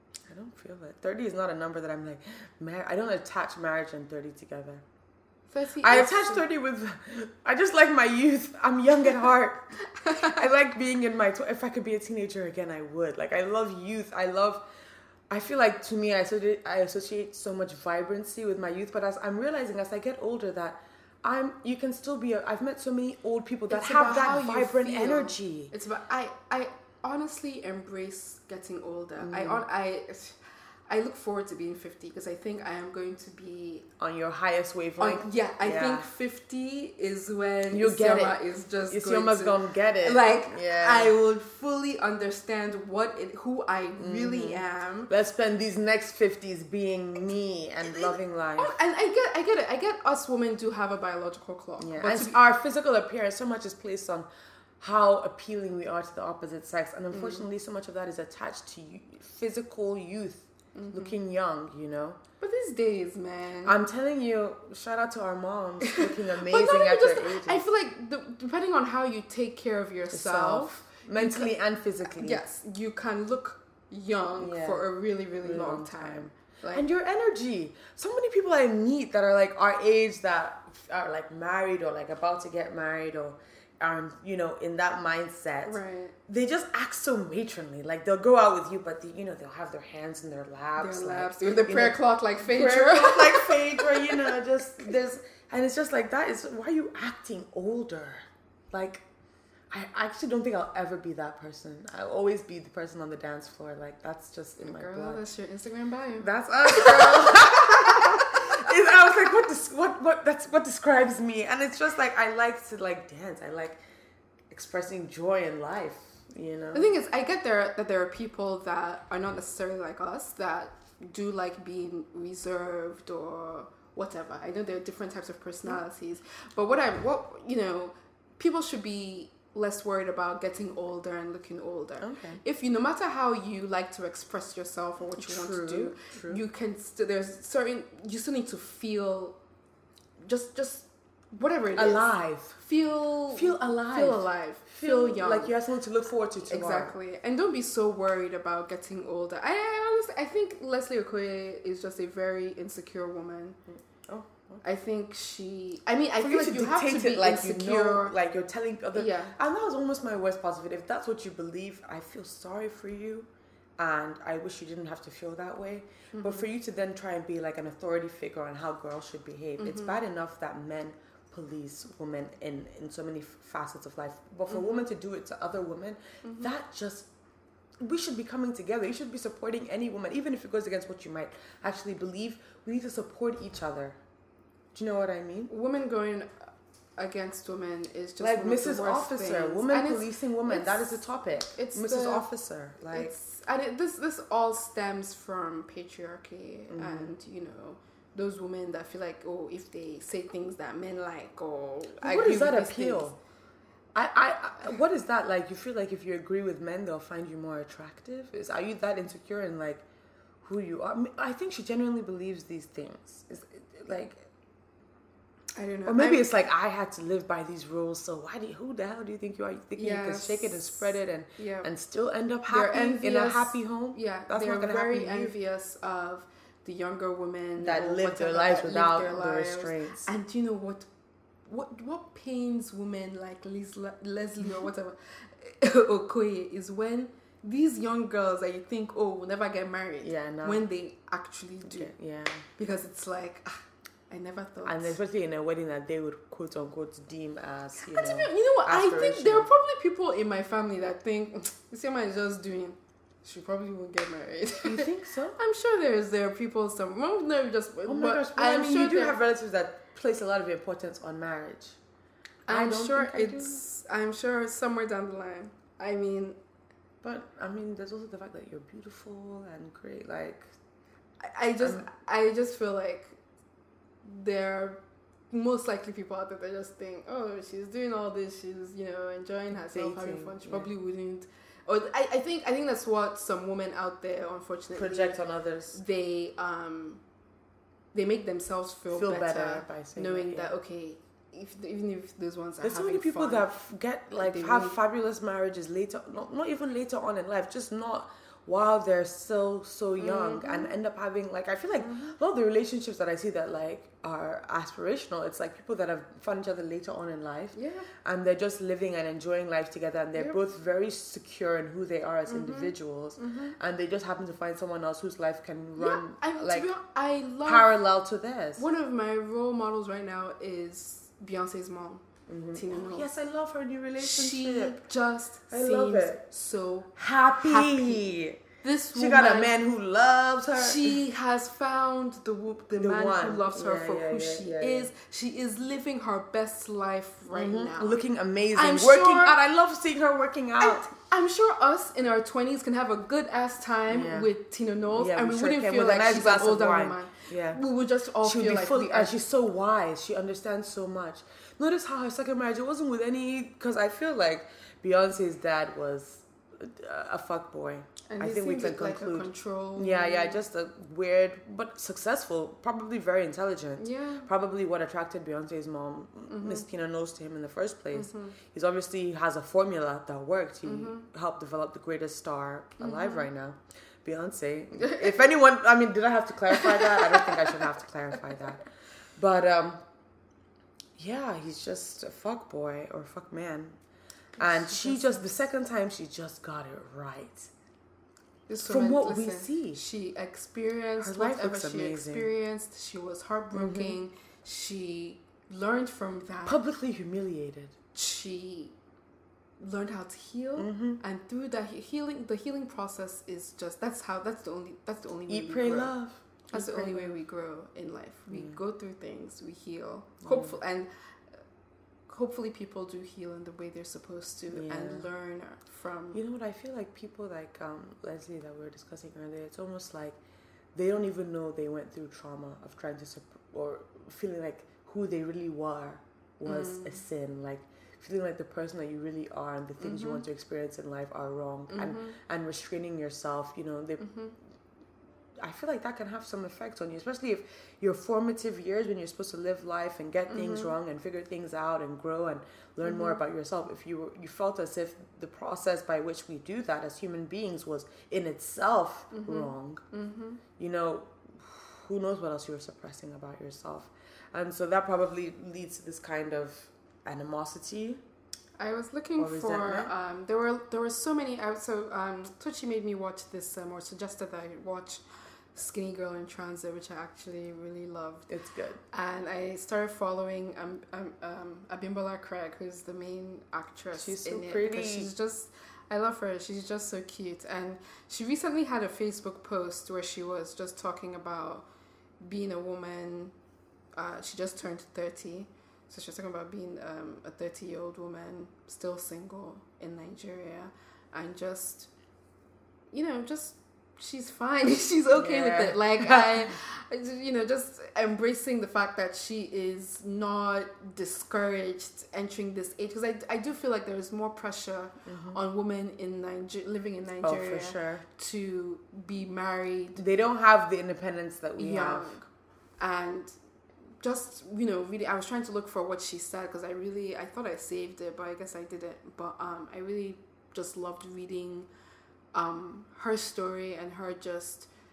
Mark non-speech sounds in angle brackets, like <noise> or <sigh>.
I don't feel it. 30 is not a number that I'm like, mar- I don't attach marriage and 30 together. Thirty. I is attach so- 30 with, I just like my youth. I'm young at heart. <laughs> I like being in my, tw- if I could be a teenager again, I would. Like, I love youth. I love, I feel like to me, I associate, I associate so much vibrancy with my youth. But as I'm realizing as I get older that I'm, you can still be, a, I've met so many old people that It's have that vibrant energy. It's about I I honestly embrace getting older. Mm. on I I look forward to being 50 because I think I am going to be on your highest on, wavelength. yeah, I Yeah. think 50 is when You'll get it. is just It's going to, gonna get it. like yeah. I will fully understand what it, who I Mm-hmm. really am. Let's spend these next fifties being me and loving life. Oh, and I get, I get it. I get us women do have a biological clock. Yeah, but be- our physical appearance, so much is placed on how appealing we are to the opposite sex, and unfortunately, so much of that is attached to you, physical youth, looking young. You know, but these days, man. I'm telling you, shout out to our moms <laughs> looking amazing at just. their ages. I feel like the, depending on how you take care of yourself, mentally and physically. yes, you can look young Yeah. for a really, really Really long, long time. time. Like, and your energy. So many people I meet that are like our age that are like married or like about to get married or are you know in that mindset. right. They just act so matronly. Like they'll go out with you, but they, you know they'll have their hands in their laps. Their like, laps with the prayer know, cloth like Phaedra. like <laughs> Phaedra. You know, just there's and it's just like that is why are you acting older? Like I actually don't think I'll ever be that person. I'll always be the person on the dance floor. Like that's just in my Girl, blood. that's your Instagram bio. That's us, girl. <laughs> Was like, what, des- what, what, that's what describes me, and it's just like I like to like dance. I like expressing joy in life. You know. The thing is, I get there that there are people that are not necessarily like us that do like being reserved or whatever. I know there are different types of personalities, but what I what you know, people should be less worried about getting older and looking older. Okay. If you, no matter how you like to express yourself or what you want to do, true. you can still there's certain you still need to feel just just whatever it is. alive. Feel Feel alive. Feel alive. Feel, feel young. Like you have something to look forward to tomorrow. Exactly, and don't be so worried about getting older. I, I honestly, I think Leslie Okoye is just a very insecure woman. Oh. I think she. I mean, I For feel you like you have to be it like insecure. you know, like you're telling other. Yeah. And that was almost my worst part of it. If that's what you believe, I feel sorry for you, and I wish you didn't have to feel that way. Mm-hmm. But for you to then try and be like an authority figure on how girls should behave, it's Mm-hmm. bad enough that men police women in in so many facets of life. But Mm-hmm. for women to do it to other women, that just we should be coming together. You should be supporting any woman, even if it goes against what you might actually believe. We need to support each other. Do you know what I mean? women going against women is just like one of the Mrs. Officer, things. woman policing woman. That is the topic. it's Mrs. the- Officer. Like it's and it, this this all stems from patriarchy Mm-hmm. and you know those women that feel like oh if they say things that men like or what is that appeal? things- I, I, I, what is that like? You feel like if you agree with men, they'll find you more attractive. Is are you that insecure in like who you are? I, I think she genuinely believes these things. Is like, I don't know. or maybe I'm- it's like I had to live by these rules. So why do you, who the hell do you think you are? You think you can shake it and spread it and yeah. and still end up happy in a happy home? Yeah, That's they're not gonna very happen envious of the younger women That live their lives without their the restraints. And do you know what? What what pains women like Liz, Leslie or whatever <laughs> Okoye is when these young girls that you think oh will never get married. Yeah, no. When they actually do, Yeah, yeah. because it's like ah, I never thought. and especially in a wedding that they would quote unquote deem as you And know. you know what? I think there are probably people in my family that think this woman is just doing. She probably won't get married. you think <laughs> so? I'm sure there's there are people some well, no just Oh my but gosh! Well, I I'm mean, sure you do have relatives that place a lot of importance on marriage. I I'm sure I it's I'm sure somewhere down the line. I mean, But I mean, there's also the fact that you're beautiful and great. Like, I, I just Um, I just feel like there are most likely people out there that just think, oh, she's doing all this, she's you know enjoying herself, having fun. She yeah. probably wouldn't. Or I, I think I think that's what some women out there, unfortunately, project on others. they um they make themselves feel, Feel better, better by knowing that, that, okay, if even if those ones are There's so many people fun, that get Like, like have really- fabulous marriages later, not not even later on in life, just not while they're still so young Mm-hmm. and end up having like I feel like a lot of the relationships that I see that like are aspirational. It's like people that have found each other later on in life. yeah. and they're just living and enjoying life together and they're Yep. both very secure in who they are Mm-hmm. as individuals and they just happen to find someone else whose life can Yeah, run I like to honest, I love parallel to theirs one of my role models right now is Beyonce's mom, Tina Knowles. yes i love her new relationship. she just I seems love it. so happy. happy. This She got a man who loves her. She has found the the, The man one. who loves her Yeah, for yeah, who yeah, she is. She is living her best life right now. Mhm. looking amazing, I'm working sure- out. I love seeing her working out. I, I'm sure us in our 20s can have a good ass time Yeah. with Tina Knowles Yeah, and we we sure wouldn't can, feel with like nice she's glass an older wine. woman. Yeah. We would just all she would feel be like full, we are. and she's so wise. She understands so much. Notice how her second marriage it wasn't with any because I feel like Beyonce's dad was a, a fuck boy. And I think we can like conclude. control. yeah, yeah, just a weird but successful, probably very intelligent. Yeah. Probably what attracted Beyonce's mom, Mm-hmm. Miss Tina Knowles, to him in the first place. He's obviously has a formula that worked. He Mm-hmm. helped develop the greatest star alive right now. Beyonce. <laughs> if anyone, I mean, did I have to clarify that? I don't think I should have to clarify that. But um, yeah, he's just a fuck boy or fuck man. And she just the second time she just got it right. This From woman, what we see. she experienced whatever she amazing. experienced. She was heartbroken. She learned from that. Publicly humiliated. she learned how to heal, Mm-hmm. and through that healing, the healing process is just that's how that's the only that's the only way Eat, we pray, grow. love. That's Eat, the pray, only way we grow in life. We go through things, we heal. Hopeful and hopefully people do heal in the way they're supposed to and learn from. You know what? I feel like people like um, Leslie that we were discussing earlier. It's almost like they don't even know they went through trauma of trying to sup- or feeling like who they really were was mm. a sin. Like feeling like the person that you really are and the things you want mm-hmm. to experience in life are wrong and mm-hmm. and restraining yourself. You know, they. Mm-hmm. I feel like that can have some effect on you, especially if your formative years when you're supposed to live life and get things wrong and figure things out and grow and learn more about yourself. If you were, you felt as if the process by which we do that as human beings was in itself wrong, you know, who knows what else you were suppressing about yourself, and so that probably leads to this kind of animosity. I was looking Or for um, there were there were so many out so um, Tochi made me watch this um, or suggested that I watch Skinny Girl in Transit, which I actually really loved. It's good. and I started following um, um, um, Abimbola Craig, who's the main actress. She's so it, pretty. She's just, I love her. She's just so cute, and she recently had a Facebook post where she was just talking about being a woman. Uh, she just turned thirty, so she was talking about being um, a thirty-year-old woman, still single in Nigeria, and just, you know, just she's fine. <laughs> she's okay Yeah. with it. Like I, you know, just embracing the fact that she is not discouraged entering this age because I, I do feel like there is more pressure on women in Niger- living in Mm-hmm. Oh, Nigeria for sure. to be married They don't have the independence that we have. and just you know really i was trying to look for what she said because i really i thought i saved it but i guess i didn't but um i really just loved reading um her story and her just